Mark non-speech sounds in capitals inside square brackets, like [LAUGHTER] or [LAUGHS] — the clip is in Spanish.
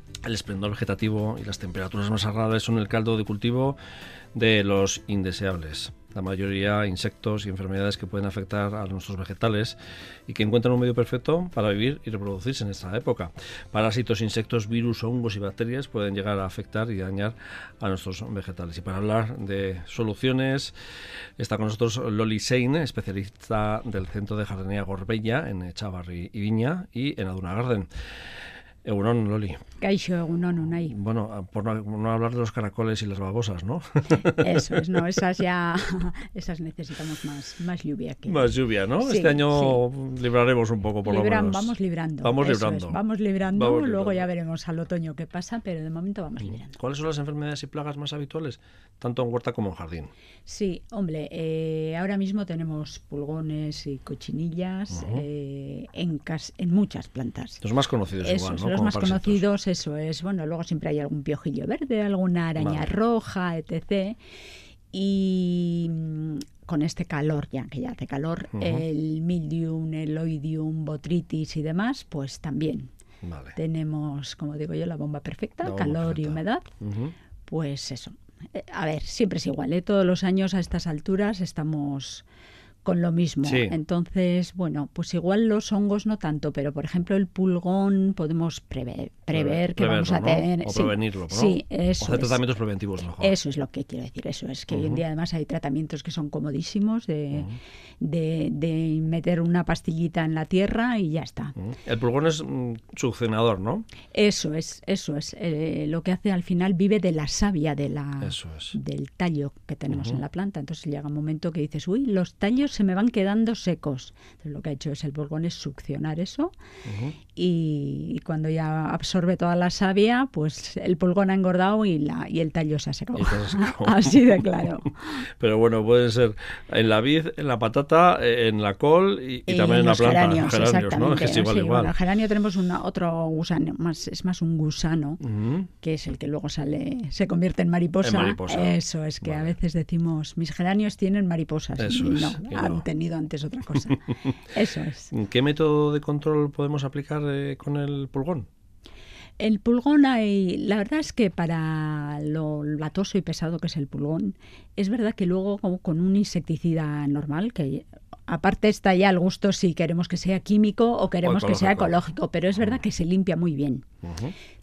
el esplendor vegetativo y las temperaturas más agradables son el caldo de cultivo de los indeseables. La mayoría insectos y enfermedades que pueden afectar a nuestros vegetales y que encuentran un medio perfecto para vivir y reproducirse en esta época. Parásitos, insectos, virus, hongos y bacterias pueden llegar a afectar y dañar a nuestros vegetales. Y para hablar de soluciones, está con nosotros Loli Sein, especialista del Centro de Jardinería Gorbella en Chavarri y Viña y en Aduna Garden. Egunon, Loli. Caixo, Egunon, Unai. Bueno, por no, no, hablar de los caracoles y las babosas, ¿no? [LAUGHS] Eso es, no, esas ya, [LAUGHS] esas necesitamos más, más lluvia. Que... Más lluvia, ¿no? Sí, este año sí. libraremos un poco, por Libran, lo menos. Vamos librando. Vamos librando. Es, vamos librando. vamos librando, luego ya veremos al otoño qué pasa, pero de momento vamos librando. ¿Cuáles son las enfermedades y plagas más habituales, tanto en huerta como en jardín? Sí, hombre, eh, ahora mismo tenemos pulgones y cochinillas uh -huh. eh, en, cas en muchas plantas. Los más conocidos Eso igual, es, ¿no? los más parásitos. conocidos, eso es. Bueno, luego siempre hay algún piojillo verde, alguna araña vale. roja, etc. Y con este calor ya, que ya hace calor, uh -huh. el mildium, el oidium, botritis y demás, pues también. Vale. Tenemos, como digo yo, la bomba perfecta, la bomba calor perfecta. y humedad. Uh -huh. Pues eso. A ver, siempre es igual, ¿eh? todos los años a estas alturas estamos con lo mismo. Sí. Entonces, bueno, pues igual los hongos no tanto, pero por ejemplo el pulgón podemos prever, prever, prever que vamos a tener. ¿no? O prevenirlo, sí, ¿no? sí eso. O hacer tratamientos preventivos mejor. Eso es lo que quiero decir, eso es que uh -huh. hoy en día además hay tratamientos que son comodísimos de, uh -huh. de, de, meter una pastillita en la tierra y ya está. Uh -huh. El pulgón es mm, succionador, ¿no? Eso es, eso es. Eh, lo que hace al final vive de la savia de la, eso es. del tallo que tenemos en la planta. Entonces llega un momento que dices, uy, los tallos se me van quedando secos. Entonces, lo que ha hecho es el burgón es succionar eso [LAUGHS] uh -huh. y, y, cuando ya absorbe toda la savia, pues el pulgón ha engordado y, la, y el tallo se ha secado. [LAUGHS] Así de [LAUGHS] claro. Pero bueno, pueden ser en la vid, en la patata, eh, en la col y, y también en, la Eh, los planta. Geranios, geranios exactamente, ¿no? [LAUGHS] Es igual, sí, igual. Bueno, geranio tenemos una, otro gusano, más, es más un gusano, uh -huh. que es el que luego sale, se convierte en mariposa. En mariposa. Eso es que vale. a veces decimos, mis geranios tienen mariposas. Eso y es. no, han tenido antes otra cosa. Eso es. ¿Qué método de control podemos aplicar eh, con el pulgón? El pulgón hay, la verdad es que para lo latoso y pesado que es el pulgón, es verdad que luego como con un insecticida normal, que aparte está ya al gusto si queremos que sea químico o queremos o que sea ecológico, pero es verdad que se limpia muy bien. Uh -huh.